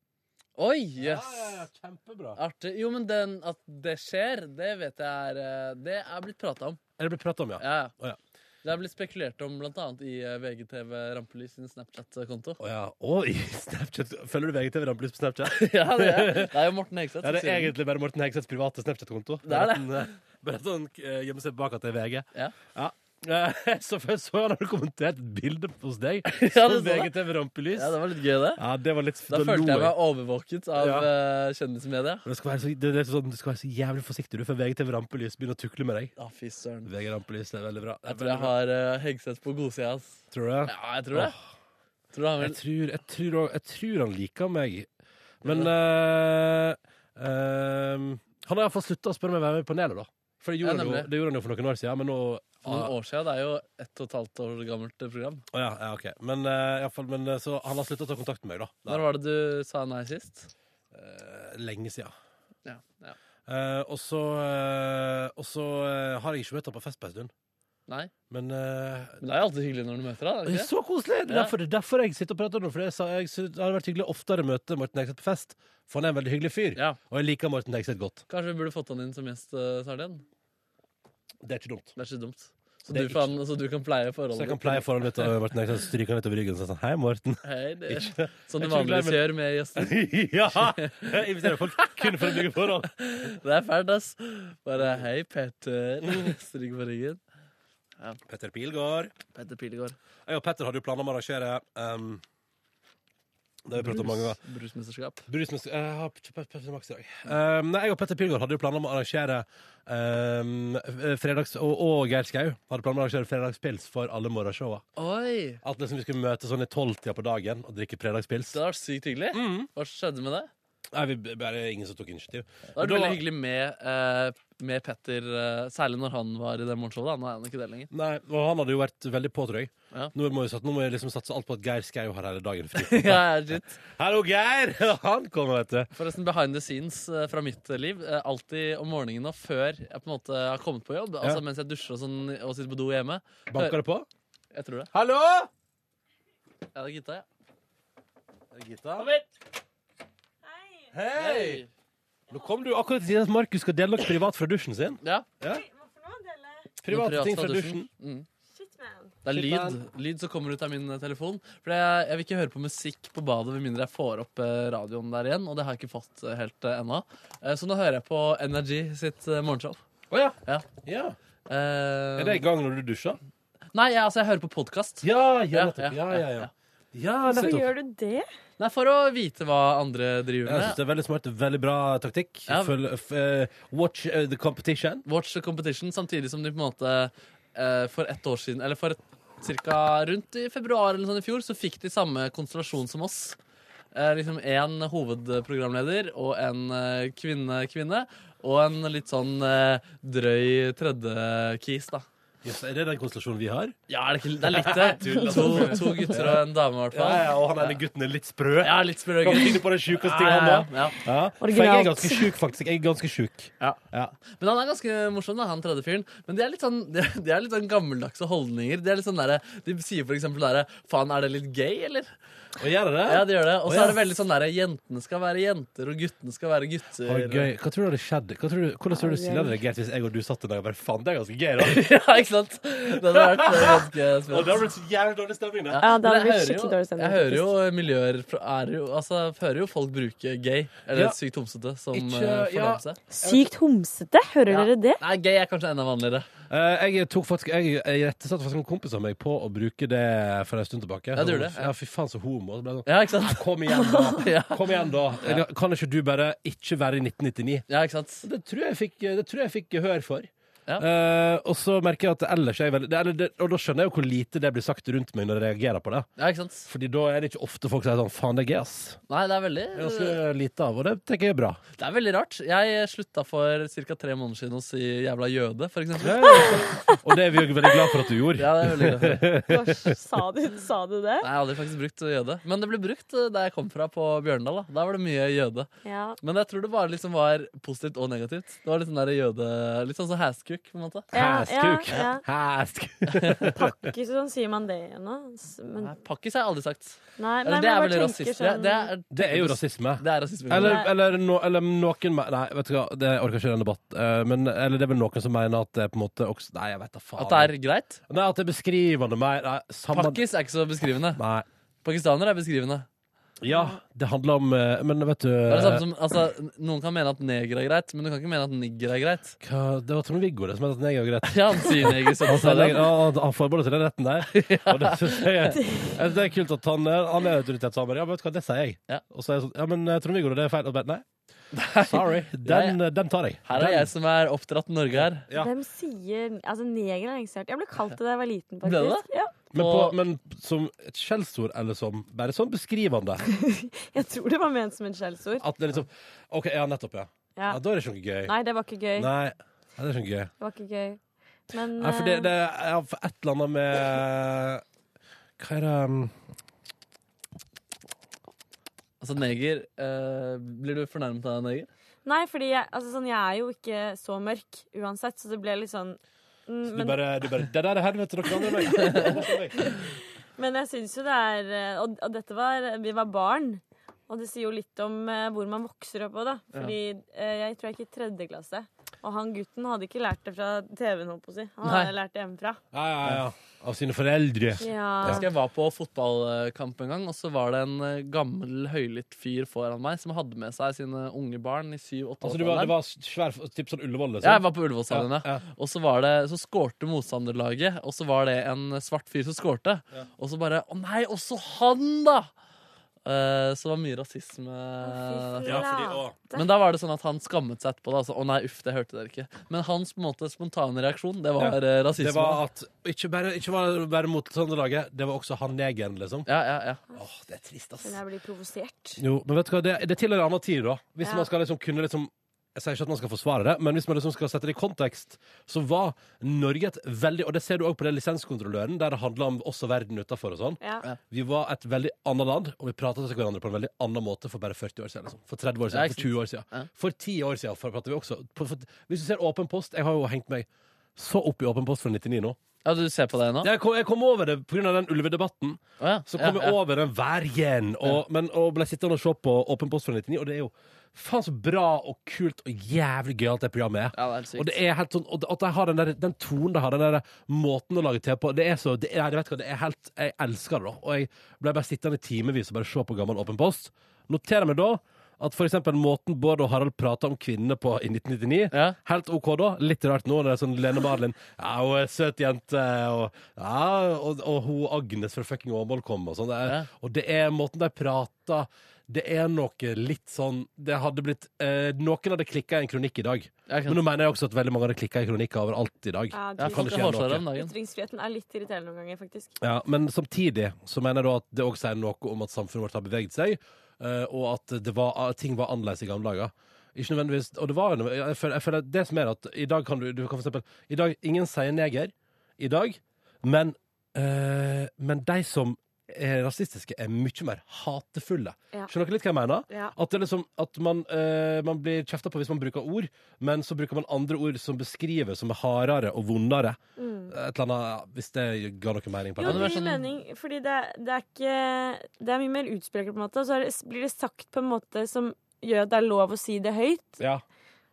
Oi, jøss. Ja, ja, ja, kjempebra. Artig. Jo, men den, at det skjer, det vet jeg er eh, Det er blitt prata om. Er det blitt pratet om, ja? Ja. Å, ja. Det er blitt spekulert om blant annet i eh, VGTV Rampelys sin Snapchat-konto. Å ja. Oi, Snapchat. Følger du VGTV Rampelys på Snapchat? ja, det er, det er jo Morten Hegseth. Ja, det er som sier egentlig bare Morten Hegseths private Snapchat-konto. Det er det. Bare at han, eh, Bare at han eh, gjemmer seg bak at det er VG. Ja. Eh, Så først så han hadde kommentert et bilde hos deg Ja, som det så jeg. VGTV Rampelys. Ja, det var litt gøy, det. Ja, det var litt Da lo følte jeg meg overvåket av Ja. eh, kjendismedia. Men Du skal, være så, det er sånn, du skal være så jævlig forsiktig du, før VGTV Rampelys begynner å tukle med deg. Ja, fy søren. VG Rampelys, det er veldig bra. Det er Jeg tror jeg veldig bra. har uh, Hegseth på godsida. ass. Tror du det? Ja, jeg tror det. Åh. Tror du han Jeg vil tror, jeg, tror, også- jeg tror han liker meg. Men eh, eh, han har iallfall slutta å spørre meg om jeg er med i panelet, da. For det Ja, gjorde, han, jo, nemlig. det gjorde han jo for noen år siden. Men nå For noen år siden, det er jo ett og et halvt år gammelt eh, program. Å ja, ja, ok. Men, eh, i alle fall, men eh, så han har slutta å ta kontakt med meg, da. Når var det du sa nei sist? Eh, lenge siden. Ja, ja. Eh, og så eh, og så eh, har jeg ikke møtt ham på fest på en stund. Nei? Men, eh, Men det er jo alltid hyggelig når du møter deg. er det det ikke er det? så koselig! Det er Ja. derfor, det er derfor jeg sitter og prater nå. For jeg, sa- jeg, sy- det hadde vært hyggelig oftere å møte Morten Hegseth på fest. For han er en veldig hyggelig fyr. Og jeg liker Morten Hegseth godt. Kanskje vi burde fått han inn som gjest, eh, Sarlien? Det er ikke dumt. Det er ikke dumt. Så, Det er du, kan, så du kan pleie Så forholdet? jeg kan pleie forholdet mitt og Morten Hegseth stryker han litt over ryggen og sånn Hei, Morten. Hei, det Ikke- Som jeg du er ikke glad i- vanligvis gjør med gjester. ja! Jeg inviterer folk kun for å bygge forhold. Det er fælt, ass. Bare 'hei, Peter'. Stryk på ryggen. Ja. Petter Pilgaard. Petter Pilgaard. Jeg og Petter hadde jo planer om å arrangere um, Det har vi pratet om mange ganger. Brusmesterskap. Brusmus- liksom Jeg har ikke Pep- Pepsi Max i dag. Um, nei, jeg og Petter Pilgaard hadde jo planer om å arrangere um, f- fredags... Og, og Geir Skau hadde planer om å arrangere fredagspils for alle morgenshowa. Oi! At liksom vi skulle møtes sånn i tolvtida på dagen og drikke fredagspils. Det hadde vært sykt hyggelig. Mm. Hva skjedde med det? Nei, vi, bare ingen som tok initiativ. Det hadde vært Da- veldig hyggelig med, eh, med Petter, eh, særlig når han var i det morgenshowet. da. Nå er han ikke det lenger. Nei, og han hadde jo vært veldig påtrøy. Ja. Nå, må vi, sat- nå må jeg liksom satse alt på at Geir Skau har hele dagen fri. ja, ja, shit. Hallo, Geir! Han kommer, vet du. Forresten, behind the scenes eh, fra mitt eh, liv. eh, Alltid om morgenen og før jeg på en måte har kommet på jobb, altså mens jeg dusjer og, sånn, og sitter på do hjemme Banker det på? Jeg tror det. Hallo! Ja, det er Gitta, ja. Kom hit! Hei! Nå kom du akkurat til siden at Markus skal dele noe privat fra dusjen sin. Ja. Private Noe privat ting fra Mm. Shit, man. Det er Shit, lyd, lyd som kommer ut av min eh, telefon. For jeg, jeg vil ikke høre på musikk på badet med mindre jeg får opp eh, radioen der igjen. Og det har jeg ikke fått eh, helt eh, ennå. Eh, Så nå hører jeg på Energy sitt eh, morgenshow. Oh, ja. Ja. Er det i gang når du dusjer? Nei, jeg, altså, jeg hører på podkast. Ja, ja, nettopp. Ja, ja, ja. Ja, Hvorfor nettopp. gjør du det? Nei, for å vite hva andre driver Jeg med. synes det er veldig smart, veldig bra taktikk. Ja. Følg, f, eh, watch eh, the competition. Watch the Competition, samtidig som de på en måte eh, for ett år siden, eller for et, cirka rundt i februar eller sånn i fjor, så fikk de samme konstellasjon som oss. Eh, liksom en hovedprogramleder og en eh, kvinne, kvinne, og en litt sånn eh, drøy tredje-kis, da. Jøss, er det den konstellasjonen vi har? Ja, er det, ikke, det er litt det. Tull, altså. To, to gutter og en dame, i hvert fall. Ja, ja, og han ene gutten er litt sprø. Ja, litt sprø Kan gutt. finne på det sjukeste Ja, han ja, da. ja. Ja. For jeg er ganske sjuk, faktisk. Jeg er ganske sjuk. Ja. Men han er ganske morsom, da, han tredje fyren. Men de er litt sånn, de, de er litt sånn gammeldagse holdninger. De, er litt sånn derre- de sier for eksempel derre Faen, er det litt gay, eller? Og gjør det det? Ja, de gjør det. Og Å, så ja. er det veldig sånn derre Jentene skal være jenter, og guttene skal være gutter. Å, gøy. Hva tror du hadde skjedd? Hva tror du, hvordan tror du Silje hadde reagert hvis jeg og du satt en dag og bare faen, det er ganske gøy, da? ja, ikke sant? Det hadde vært eh, ganske Og det spennende. hadde blitt så jævlig dårlig stemning, da. Men jeg hører jo- Jeg hører jo miljøer fra- er jo, altså, jeg hører jo folk bruke gay, eller Ja. sykt homsete, som Ikke- eh, ja. fornærmelse. Sykt homsete, hører Ja. dere det? Nei, gay er kanskje enda vanligere. Eh, jeg tok faktisk Jeg, jeg rettesatte faktisk en kompis av meg på å bruke det for en stund tilbake. Ja, du gjorde det, Ja, fy faen, så homo. Så ble jeg sånn, Ja, ikke sant? Kom igjen, da. Kom igjen da. Eller, Kan ikke du bare ikke være i 1999? Ja, ikke sant? Det tror jeg fikk, det tror jeg fikk hør for. Eh, og så merker jeg at det ellers er jeg veldig det, eller det, Og da skjønner jeg jo hvor lite det blir sagt rundt meg når jeg reagerer på det. Ja, ikke sant? Fordi da er det ikke ofte folk sier sånn 'faen, det er gøy', ass. Nei, det er veldig Det er ganske lite av, og det tenker jeg er bra. Det er veldig rart. Jeg slutta for ca. tre måneder siden å si 'jævla jøde', for eksempel. Og det er vi jo veldig glad for at du gjorde. Ja, det er veldig glad for. Hva Sa du, sa du det? Nei, jeg har aldri faktisk brukt jøde. Men det ble brukt eh, der jeg kom fra, på Bjørndal. da Der var det mye jøde. Ja. Men jeg tror det bare liksom var positivt og negativt. Det var Litt sånn der jøde Litt sånn som hæskuk, på en måte. Ja, ja, Hæskuk. ja. Hæskuk. Ikke sånn sier man det ennå. s- Men, Pakkis har jeg aldri sagt. Mm. nei, Eller nei, men det er jeg vel bare rasist. tenker Det er- sånn det er- Det er jo rasisme. Det er rasisme. Eller, Nei. eller, no, eller noen me- Nei, vet du hva, det orker jeg ikke den debatt. eh, Men, eller det er vel noen som mener at det er på en måte også, Nei, jeg vet da faen. At det er greit? Nei, at det er beskrivende mer. Nei, samme- Pakkis er ikke så beskrivende. Nei. Pakistanere er beskrivende. Ja, det handler om eh, Men vet du Det er det samme Eh. som, altså, noen kan mene at neger er greit, men du kan ikke mene at nigger er greit. eh, hva, Det var Trond-Viggo det som het neger og greit. Ja, han sier neger, så Han sier sa det. neger, ja, han- han forbeholder seg den retten der. Og det synes jeg, er- jeg synes det er kult at han er, han er autoritetshamer. Ja, men vet du hva, det sier jeg. Og så er jeg sånn Ja, men eh, Trond-Viggo, det er feil. Og bare, nei. Sorry. Den, eh, den tar jeg. Her er Den- jeg som er oppdratt i Norge her. Hvem sier Altså, neger er engstelig. Jeg ble kalt det da jeg var liten, Ble du faktisk. det? Ja, Men, på, men som et skjellsord, eller som bare sånn beskrivende? jeg tror det var ment som et skjellsord. At det er liksom OK, ja, nettopp, ja. ja. Ja. Da er det ikke noe gøy. Nei, det var ikke gøy. Nei, ja, det er ikke noe gøy. Det var ikke gøy. Men eh, Nei, for det, det er ja, for et eller annet med Hva er det um, Altså, neger eh, Blir du fornærmet av en neger? Nei, fordi jeg, altså, sånn, jeg er jo ikke så mørk uansett, så det ble litt sånn mm, Du men, bare, du bare Det der er helvete, dere andre meg! men jeg syns jo det er eh, Og, og dette var Vi var barn. Og det sier jo litt om eh, hvor man vokser opp òg, da. Ja. Fordi eh, jeg tror jeg gikk i tredje klasse. Og han gutten hadde ikke lært det fra TV-en, holdt på å si. Han Nei. hadde lært det hjemmefra. Ja, ja, ja. Av sine foreldre. Ja. Jeg husker jeg var på fotballkamp en gang, og så var det en eh, gammel, høylytt fyr foran meg som hadde med seg sine unge barn i Altså, du var, det 7-8-årsalderen. var svær Typ sånn Ullevål? liksom? Ja, jeg var på Ullevålstadion, Ja, ja. Og så var det, så skårte motstanderlaget, og så var det en svart fyr som skårte. Og så bare Å nei, også han, da! Eh, så det var mye rasisme. fy Ja, fordi- flate. å. Men da var det sånn at han skammet seg etterpå. Da, altså, å nei, uff, det hørte dere ikke. Men hans på en måte spontane reaksjon, det var eh, rasisme. Det var at Ikke bare, ikke bare, bare mot Trøndelaget, det var også han negeren, liksom. Ja, ja, ja. Åh, det er trist, ass. Men jeg blir provosert. Jo, men vet du hva, det, det tilhører en annen tid, da. Hvis Ja. man skal liksom kunne liksom jeg sier ikke at man skal forsvare det, men hvis man liksom skal sette det i kontekst, så var Norge et veldig Og det ser du også på den lisenskontrolløren, der det handler om oss og verden utafor og sånn. Ja. Ja. Vi var et veldig annet land, og vi prata til hverandre på en veldig annen måte for bare 40 år siden. Liksom. For 30 år Ja, siden, ikke for 20 år sant? siden. For 10 år siden for, prater vi også. På, for, hvis du ser Åpen post Jeg har jo hengt meg så opp i Åpen post fra 99 nå. Ja, du ser på det nå? Jeg kom, jeg kom over det pga. den ulvedebatten. så kom ja, jeg ja. over den vergen og, men, og ble sittende og se på Åpen post fra 99, og det er jo faen så bra og kult og jævlig gøyalt det programmet er. og det er helt sånn, og det- at de har den, der, den tonen de har, den der måten å lage TV på Det er så, det er, jeg vet hva, det er helt, jeg elsker det da. Og jeg ble bare sittende i timevis og bare se på gammel Åpen post. Noterer meg da at for eksempel måten Bård og Harald prata om kvinnene på i 1999, helt OK da. Litt rart nå når det er sånn Lene Marlin Ja, hun er en søt jente, og, ja, og, og hun Agnes fra fucking Åmål kom, og sånn. Det er- Og det er måten de prater Det er noe litt sånn Det hadde blitt eh, Noen hadde klikka i en kronikk i dag. sant. Men nå mener jeg også at veldig mange hadde klikka i kronikker overalt i dag. Ja, Det kan ikke gjøre noe. Ytringsfriheten er litt irriterende noen ganger, faktisk. Ja, men samtidig så mener jeg da at det òg sier noe om at samfunnet vårt har beveget seg, eh, og at det var, at ting var annerledes i gamle dager. Ikke nødvendigvis, og det var jeg føler, jeg føler det som er at i dag kan du, du kan for eksempel, i dag, Ingen sier neger i dag, men, eh, men de som er rasistiske, er mye mer hatefulle. Ja. Skjønner dere litt hva jeg mener? Ja. At, det er liksom, at man, eh, man blir kjefta på hvis man bruker ord, men så bruker man andre ord som beskriver, som er hardere og vondere. Mm. Et eller annet, hvis det ga noe mening på Jo, det. sånn- det gir mening, fordi det, det er ikke Det er mye mer utspekulert, på en måte. Og så er det, blir det sagt på en måte som gjør at det er lov å si det høyt. Ja.